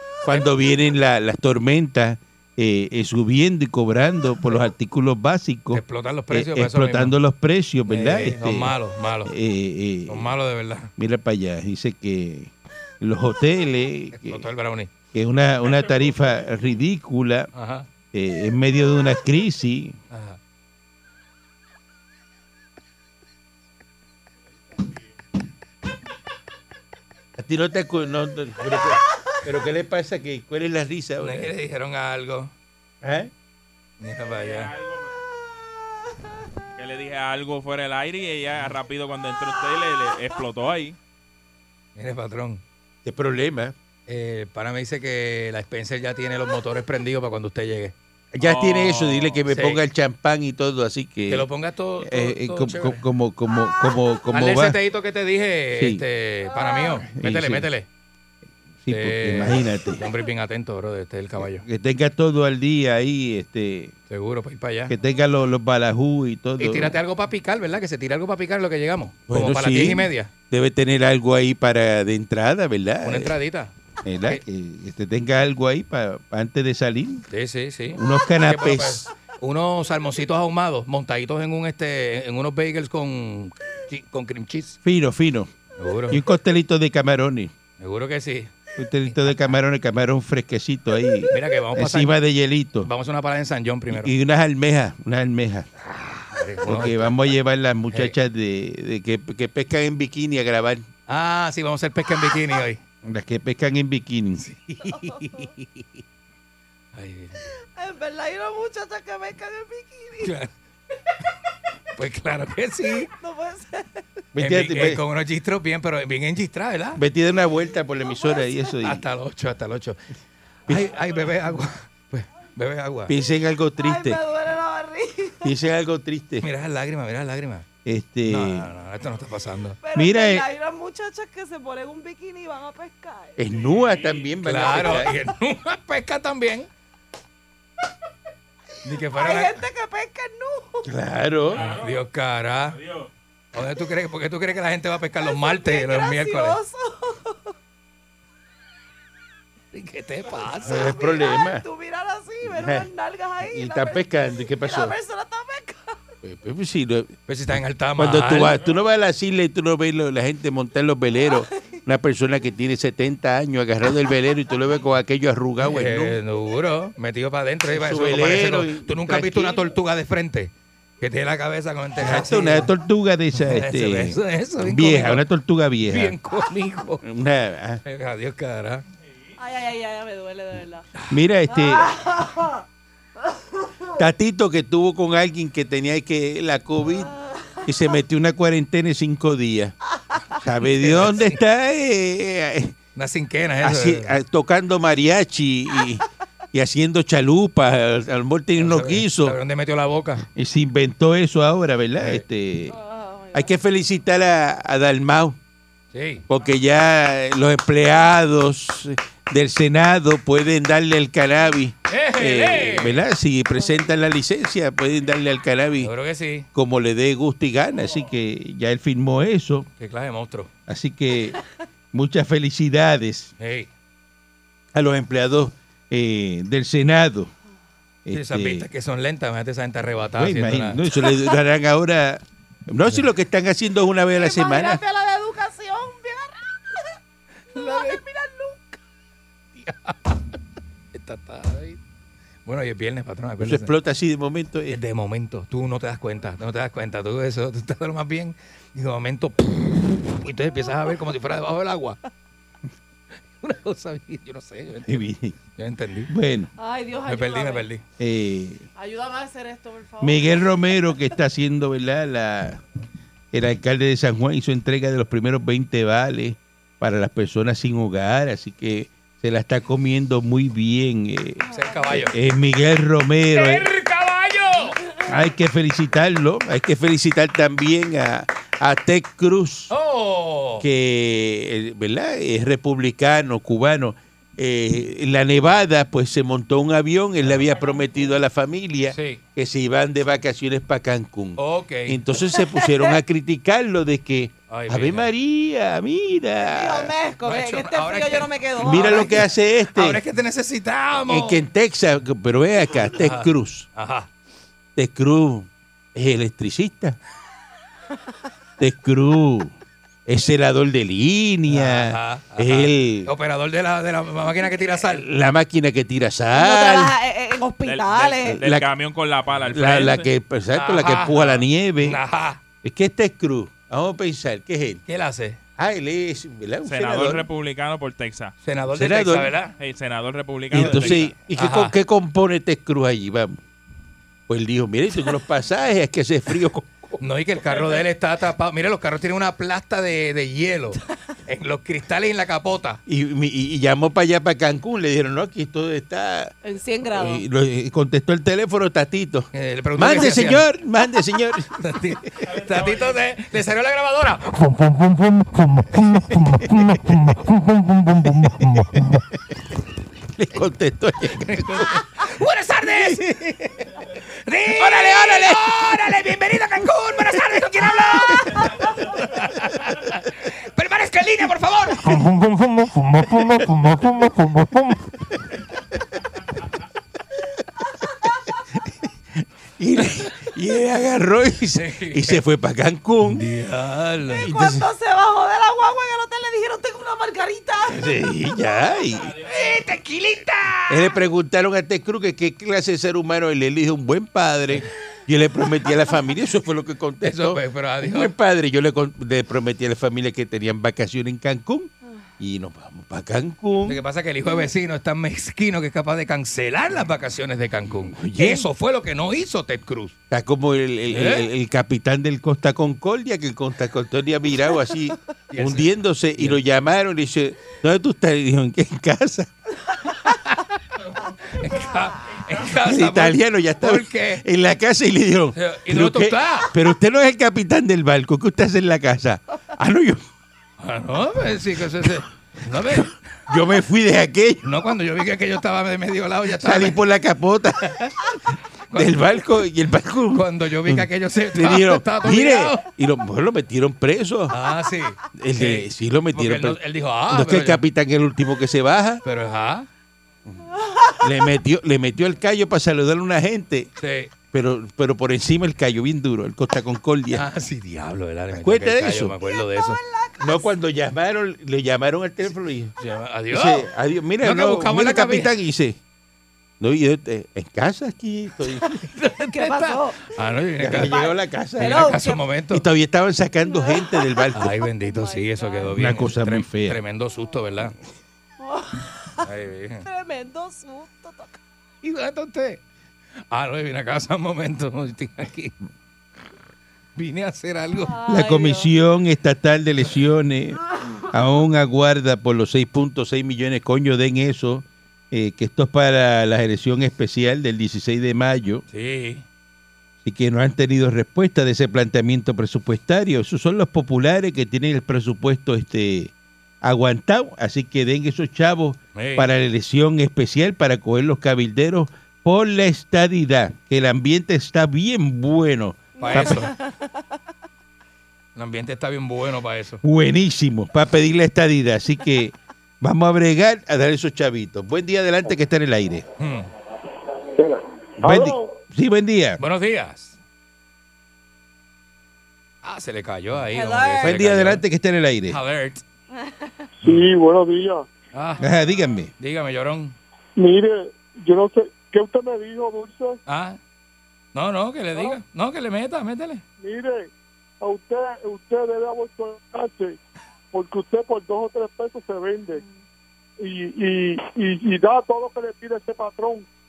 Cuando vienen la- las tormentas, eh, eh, subiendo y cobrando por los artículos básicos, Explotan los eh, precios. para eso explotando los precios, mismo. ¿verdad? Eh, Este, Son malos, malos. eh, eh, Son malos de verdad. Mira para allá, dice que los hoteles, que, Explotó el brownie. que es una, una tarifa ridícula, Ajá. eh, en medio de una crisis, Ajá. A ti no te acu- no, no, pero, pero- pero ¿qué le pasa? que ¿Cuál es la risa ¿No ahora? es que le dijeron algo? ¿Ah? Mira para allá. Que le dije algo fuera del aire y ella rápido cuando entró usted le, le explotó ahí. Mire, patrón. ¿Qué problema? Eh, el pana me dice que la Spencer ya tiene los motores prendidos para cuando usted llegue. Ya Oh, tiene eso, dile que me sí. ponga el champán y todo, así que... Que lo pongas todo. todo, eh, eh, todo com- chévere. com- como, como, como, como Hazle el va. seteíto que te dije, Sí. este, pana mío. Sí, Métele, sí. métele. Sí, porque Eh, imagínate. un Hombre bien atento, bro, este es el caballo. Que tenga todo al día ahí, este, Seguro, para ir para allá. que tenga los, los balajú y todo. Y tírate algo para picar, ¿verdad? Que se tira algo para picar en lo que llegamos. Bueno, Como para las sí. diez y media. Debe tener algo ahí para de entrada, ¿verdad? Una entradita. ¿Verdad? Que este, tenga algo ahí para antes de salir. Sí, sí, sí. Unos canapés. pues, Unos salmoncitos ahumados, montaditos en un este, en unos bagels con, chi- con cream cheese. Fino, fino. Seguro. Y un costelito de camarones. Seguro que sí. Un telito de camarones, camarón fresquecito ahí. Mira que vamos a pasar. Encima de hielito. Vamos a una parada en San John primero. Y unas almejas, unas almejas. Unos- Porque vamos a llevar las eh. muchachas de, de que, que pescan en bikini a grabar. Ah, sí, vamos a hacer pesca en bikini hoy. Las que pescan en bikini. Ay, En verdad hay una muchacha que me cae en bikini. claro. Pues claro que sí. No puede ser. En Vete a- bi- eh, ve- con unos gistros bien, pero bien engistrados, ¿verdad? vete a dar una vuelta por la emisora y eso. y Hasta el 8, hasta el 8. Ay, ay, bebé agua. Be- Bebe agua. piensa en algo triste. Ay, me duele la barriga. Piensa en algo triste. Mira las lágrimas, mira las lágrimas. Este, No, no, no, esto no está pasando. Pero Mira, en eh. verdad hay unas muchachas que se ponen un bikini y van a pescar. es nua también, van a Claro, pescar. y en una pesca también. Ni que fuera Hay una- gente que pesca en nu. Claro. Dios, cara. ¿Dónde tú crees? ¿Por qué tú crees que la gente va a pescar los martes y los Qué miércoles? gracioso. ¿Qué te No pasa? es problema. Tú mirar así, ver unas nalgas ahí. Y la está per- pescando. ¿Y qué y pasó? La persona está pescando. Pues, pues, pues, sí, no- Pero si está en alta mar. Cuando tú vas, tú no vas a las islas y tú no ves lo- la gente montar los veleros. Una persona que tiene 70 años agarrado el velero y tú lo ves con aquello arrugado. en Eh, duro, metido para adentro. ahí va, Su eso parece velero como- y tú nunca has visto una tranquilo. tortuga de frente que tiene la cabeza con enterrada. Exacto, una tortuga de esa Eso, este, eso, eso, bien vieja, cómico. una tortuga vieja. Bien cómico. Una- ah, Eh, Adiós, cara. Ay, ay, ay, ay, me duele de verdad. mira, este Tatito que estuvo con alguien que tenía que la COVID y se metió una cuarentena de cinco días. ¿Sabe de dónde está? Eh, eh, Una cinquena, eso. eh. así, ah, tocando mariachi y, y haciendo chalupas, al al mejor tiene unos Sabe- guisos. sabe dónde metió la boca? Y se inventó eso ahora, ¿verdad? Sí. Este, Oh, my God. hay que felicitar a, a Dalmau, Sí. porque ya eh, los empleados del Senado pueden darle al cannabis, eh, ¿verdad? Si presentan la licencia, pueden darle al cannabis Yo creo que sí. como le dé gusto y gana. Así que ya él firmó eso. Qué clase de monstruo. Así que muchas felicidades Hey. a los empleados eh, del Senado. Esas Este, pistas que son lentas, imagínate esa gente arrebatada. Güey, haciendo imagínate, una- no, eso le durarán ahora. No, si lo que están haciendo es una vez a la semana. Imagínate a la de educación, bien agarrada. No va a terminar nunca. Esta está ahí. Bueno, hoy es viernes, patrón. Eso acuérdese. explota así de momento. eh, De momento, tú no te das cuenta, no te das cuenta, tú eso, tú estás de lo más bien y de momento, y entonces empiezas a ver como si fuera debajo del agua. Una cosa, bien, yo no sé, yo entendí. Yo entendí. Bueno, Ay, Dios, Me perdí, me ayúdame. perdí. eh, Ayúdame a hacer esto, por favor. Miguel Romero, que está haciendo, ¿verdad? La, el alcalde de San Juan hizo entrega de los primeros 20 vales para las personas sin hogar, así que se la está comiendo muy bien. eh. Ese es el caballo. Eh, Miguel Romero. eh. ¡El caballo! Hay que felicitarlo. Hay que felicitar también a, a Ted Cruz. ¡Oh! que eh, ¿verdad? es republicano, cubano. Eh, en la Nevada, pues se montó un avión, él le había prometido a la familia Sí. que se iban de vacaciones para Cancún. Ok. Entonces se pusieron a criticarlo de que, Ay, Ave mira. María, Dios mira, mezco, que en Macho, este ahora es frío que- yo no me quedo. mira Ahora lo que hace Ahora es este. que te necesitamos. Es que en Texas, pero ve acá, Ted Cruz. Ajá. Ted Cruz es electricista. Ted Cruz es celador de línea. Ajá, ajá. Es el- Operador de la, de la máquina que tira sal. la máquina que tira No sal, trabaja en en Del, hospitales. del- del La- camión con la pala al la, frente. la que exacto, la que Ajá. empuja la nieve. Ajá. Es que este es Cruz. Vamos a pensar, ¿qué es él? ¿Qué él hace? Ah, él es ¿verdad? un senador, senador. republicano por Texas. Senador de Senador. Texas, ¿verdad? El senador Y republicano. de entonces, Texas. ¿y qué, Ajá. co- qué compone este Cruz allí? Vamos. Pues él dijo, mire, tengo los pasajes, es que hace frío. No, y que el carro de él está tapado. Mira, los carros tienen una plasta de, de hielo en los cristales y en la capota. Y, mi- y- y llamó para allá, para Cancún, le dijeron, no, aquí todo está... En 100 grados. Y, lo- y contestó el teléfono Tatito. Eh, le preguntó Mande, qué se señor, mande, señor. hacía. Tatito le, le salió la grabadora. Le contestó. ¡Buenas tardes! ¡Órale, órale! ¡Órale! ¡Bienvenido a Cancún! ¡Buenas tardes! ¿Con quién hablo? ¡Permanezca en línea, por favor! Y le, y le agarró y se, y se fue para Cancún. Y Cuando se bajó de la guagua en el hotel le dijeron, tengo una margarita. Sí, ya. y- ¡Eh, tequilita! Él le preguntaron a Ted Cruz que qué clase de ser humano él. Él dijo un buen padre. Yo le prometí a la familia, eso fue lo que contestó. Eso fue, pero adiós. Un buen padre. Yo le, con- le prometí a la familia que tenían vacaciones en Cancún y nos vamos para Lo que Cancún. pasa es que el hijo de vecino es tan mezquino que es capaz de cancelar las vacaciones de Cancún. Oye. Eso fue lo que no hizo Ted Cruz. Está como el, el- ¿Eh? el- el capitán del Costa Concordia, que el Costa Concordia mirado así, Y ese- hundiéndose, y lo llamaron y dice, ¿dónde tú estás? Y dijo, ¿en qué en casa? En ca- en casa, El por- italiano ya estaba ¿Por qué? Pues, en la casa y le dijeron, Eh, ¿y "¿Pero dónde tú qué? estás?" pero usted no es el capitán del barco, ¿qué usted hace en la casa? Ah, no, yo... Ah, no, pues, sí, que se- se- no, ve, Yo me fui de aquello, no, cuando yo vi que aquello estaba de medio lado, ya estaba. salí por la capota. del barco y el barco. Cuando yo vi que aquello se Le dieron, estaba todo mire, mirado. y lo, mejor lo metieron preso. Ah, sí. El de- sí. lo metieron Porque él no- preso. él dijo, ah, No es que pero el yo- capitán es el último que se baja. Pero ajá. Le metió, le metió el callo para saludar a una gente. Sí. Pero, pero por encima el callo, bien duro, el Costa Concordia. Ah, sí, diablo, ¿verdad? Le metió Acuérdate aquel de callo, eso. Me acuerdo de eso. No, cuando llamaron, le llamaron al teléfono y Se llama- Adiós. dice, adiós, mira, Lo que no, buscamos mira en la cabina. capitán y dice, no, yo eh, en casa aquí estoy. ¿Qué pasó? Ah, no, yo vine Ya acá. llegó a la casa. Vine Hello. acá hace un momento. Y todavía estaban sacando gente del barco. Ay, bendito, sí, eso quedó bien. Una cosa muy fea. Tremendo susto, ¿verdad? Ay, bien. Tremendo susto. ¿Y dónde está usted? Ah, no, yo vine acá hace un momento. no, estoy aquí. Vine a hacer algo. La Comisión Estatal de Lesiones aún aguarda por los 6.6 millones, coño, den eso, eh, que esto es para la elección especial del 16 de mayo, Sí. y que no han tenido respuesta de ese planteamiento presupuestario. Esos son los populares que tienen el presupuesto este aguantado, así que den esos chavos Sí. para la elección especial para coger los cabilderos por la estadidad, que el ambiente está bien bueno, Para eso. El ambiente está bien bueno para eso. Buenísimo, para pedir la estadida. Así que vamos a bregar a dar esos chavitos. Buen día adelante que está en el aire. Hmm. Buen di- sí, buen día. Buenos días. Ah, se le cayó ahí. como que Alert. se le Buen día cayó. adelante que está en el aire. Alert. Sí, buenos días. Ah, Ajá, díganme. dígame, llorón. Mire, yo no sé, ¿qué usted me dijo, Dulce? Ah. No, no, que le diga. No, que le meta, métele. Mire, a usted, usted debe abortarse porque usted por dos o tres pesos se vende y, y, y, y da todo lo que le pide ese patrón.